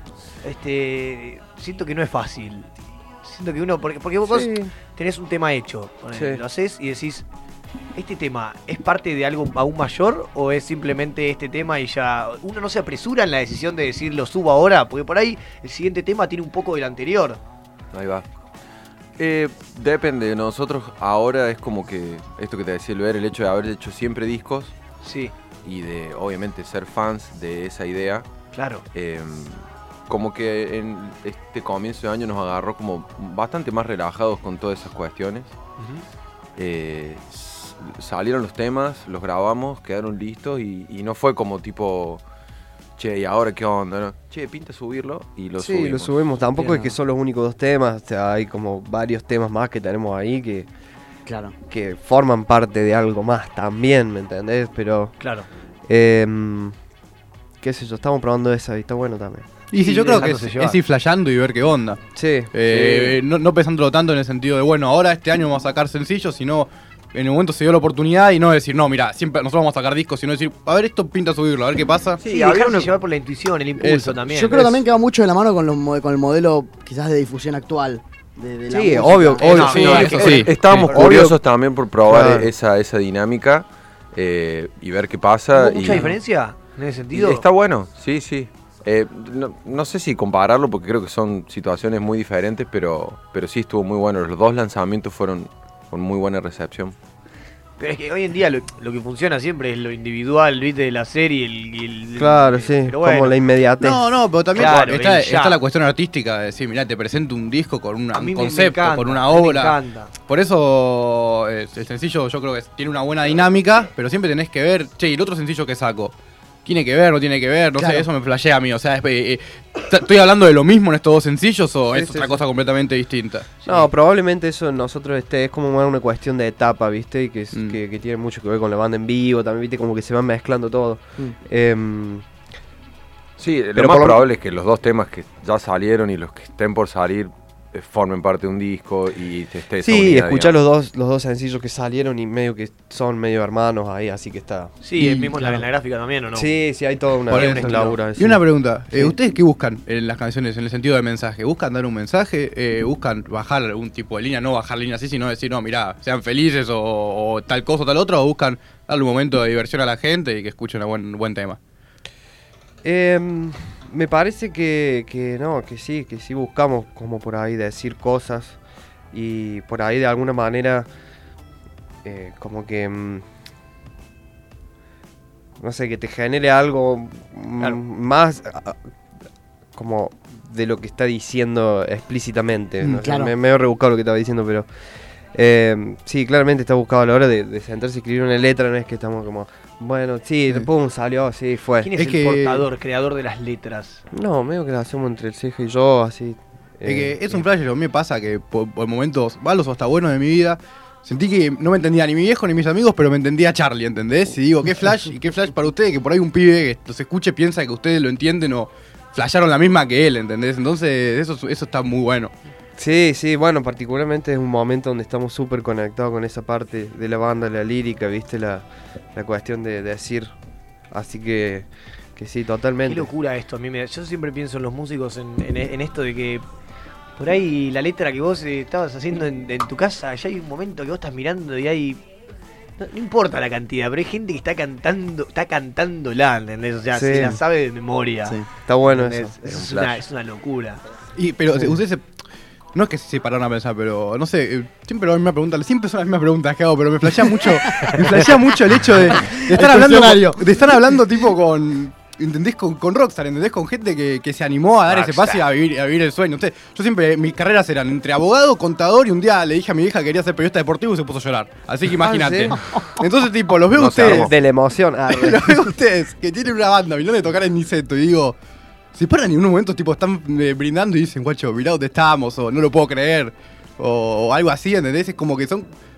Este, siento que no es fácil. Siento que uno, porque, porque vos Sí. tenés un tema hecho, ponele, Sí. lo haces y decís, ¿este tema es parte de algo aún mayor o es simplemente este tema y ya uno no se apresura en la decisión de decir lo subo ahora? Porque por ahí el siguiente tema tiene un poco del anterior. Ahí va. Eh, depende, nosotros ahora es como que esto que te decía ver el hecho de haber hecho siempre discos. Sí. Y de obviamente ser fans de esa idea. Claro. Eh, como que en este comienzo de año nos agarró como bastante más relajados con todas esas cuestiones. 음. Eh, s- salieron los temas, los grabamos, quedaron listos y, y no fue como tipo, che, ¿y ahora qué onda? no? Che, pinta subirlo y lo sí, subimos. lo subimos. Tampoco Entiendo. es que son los únicos dos temas. o sea, hay como varios temas más que tenemos ahí que, Claro. que forman parte de algo más también, ¿me entendés? Pero. Claro. em, qué sé yo, estamos probando esa y está bueno también. Y sí, yo creo que es, es ir flasheando y ver qué onda. Sí. Eh, No, no pensándolo tanto en el sentido de, bueno, ahora este año vamos a sacar sencillos, sino en el momento se dio la oportunidad y no decir, no, mira, siempre nosotros vamos a sacar discos, sino decir, a ver, esto pinta subirlo, a ver qué pasa. Sí, dejarse llevar por la intuición, el impulso Eso. también. Yo creo también que va mucho de la mano con, los mo- con el modelo quizás de difusión actual. De, de la Sí, música. obvio, obvio, No, sí, no, eso es- sí. Estábamos Sí. curiosos Obvio. también por probar Claro. esa, esa dinámica eh, y ver qué pasa. ¿Hubo mucha y- diferencia en ese sentido? Está bueno, sí, sí. Eh, no, no sé si compararlo porque creo que son situaciones muy diferentes, pero, pero sí estuvo muy bueno. Los dos lanzamientos fueron con muy buena recepción. Pero es que hoy en día lo, lo que funciona siempre es lo individual, ¿viste? De la serie, el, el- Claro, el- sí, pero bueno. como la inmediatez. No, no, pero también Claro, está, y ya. está la cuestión artística de decir, mirá, te presento un disco con una- A mí un me- me concepto, encanta, con a una mí me obra. encanta. Por eso eh, el sencillo yo creo que tiene una buena dinámica, pero siempre tenés que ver, che, y el otro sencillo que saco. ¿Tiene que ver? ¿No tiene que ver? No Claro. sé, eso me flashea a mí. O sea, es- eh, eh, t- ¿estoy hablando de lo mismo en estos dos sencillos o Sí, es sí, otra sí. cosa completamente distinta? No, probablemente eso en nosotros esté, es como más una cuestión de etapa, ¿viste? Y que, Mm. es- que, que tiene mucho que ver con la banda en vivo, también, ¿viste? Como que se van mezclando todo. Mm. Em, Sí, lo Pero más por lo- probable es que los dos temas que ya salieron y los que estén por salir eh, formen parte de un disco y te esté esa Sí, unidad, escuchá digamos. los dos, los dos sencillos que salieron y medio que son medio hermanos ahí, así que está. Sí, el mismo en la, en la gráfica también, ¿o no? Sí, sí, hay toda una, Por una eso. labura. Y sí. una pregunta, eh, Sí. ¿ustedes qué buscan en las canciones en el sentido de mensaje? ¿Buscan dar un mensaje? Eh, ¿Buscan bajar algún tipo de línea? No bajar línea así, sino decir, no, mirá, sean felices o, o tal cosa o tal otra, o buscan darle un momento de diversión a la gente y que escuchen un buen, buen tema. Em, me parece que, que no, que sí, que sí buscamos como por ahí decir cosas y por ahí de alguna manera eh, como que... mm, no sé, que te genere algo mm, más a- a- como de lo que está diciendo explícitamente. Mm, no sé, claro. me, me he rebuscado lo que estaba diciendo, pero... eh, sí, claramente está buscado a la hora de, de sentarse y escribir una letra, no es que estamos como... Bueno, sí, pum, salió, sí, fue. ¿Quién es, el portador, creador de las letras? No, medio que la hacemos entre el ceja y yo, así. Es eh, que es un flash, a mí me pasa que por, por momentos malos o hasta buenos de mi vida, sentí que no me entendía ni mi viejo ni mis amigos, pero me entendía Charlie, ¿entendés? Y digo, qué flash y qué flash para ustedes, que por ahí un pibe que los escuche piensa que ustedes lo entienden o flasharon la misma que él, ¿entendés? Entonces eso, es- eso está muy bueno. Sí, sí, bueno, particularmente es un momento donde estamos súper conectados con esa parte de la banda, la lírica, viste, la, la cuestión de, de decir. Así que, que sí, Qué totalmente. locura esto. A mí me- yo siempre pienso en los músicos en, en- en esto de que por ahí la letra que vos eh, estabas haciendo en, en tu casa, ya hay un momento que vos estás mirando y hay No, no importa la cantidad, pero hay gente que está cantando, está cantándola, ¿entendés? O sea, Sí. se la sabe de memoria. Sí. Está bueno ¿Entendés? eso. Es un Es, una, flash. es una locura. Y, pero Sí. ustedes se- no es que se separaron a pensar, pero no sé, eh, siempre la misma pregunta, siempre son las mismas preguntas que hago, pero me flashea mucho, me flashea mucho el hecho de, de estar El hablando cuestionario. de estar hablando tipo con ¿Entendés? Con, con Rockstar, ¿entendés? Con gente que, que se animó a dar ese Rockstar. pase y a vivir, a vivir el sueño. Usted, yo siempre, mis carreras eran entre abogado, contador y un día le dije a mi vieja que quería ser periodista deportivo y se puso a llorar. Así que imagínate. ¿sí? Entonces, tipo, los veo a No se ustedes. armó. De la emoción. ah, re. Lo veo a ustedes que tienen una banda, mirando de tocar en Niceto, y digo, se paran y en un momento tipo están eh, brindando y dicen, guacho, mirá dónde estamos, o no lo puedo creer, o, algo así, ¿entendés? Es como que son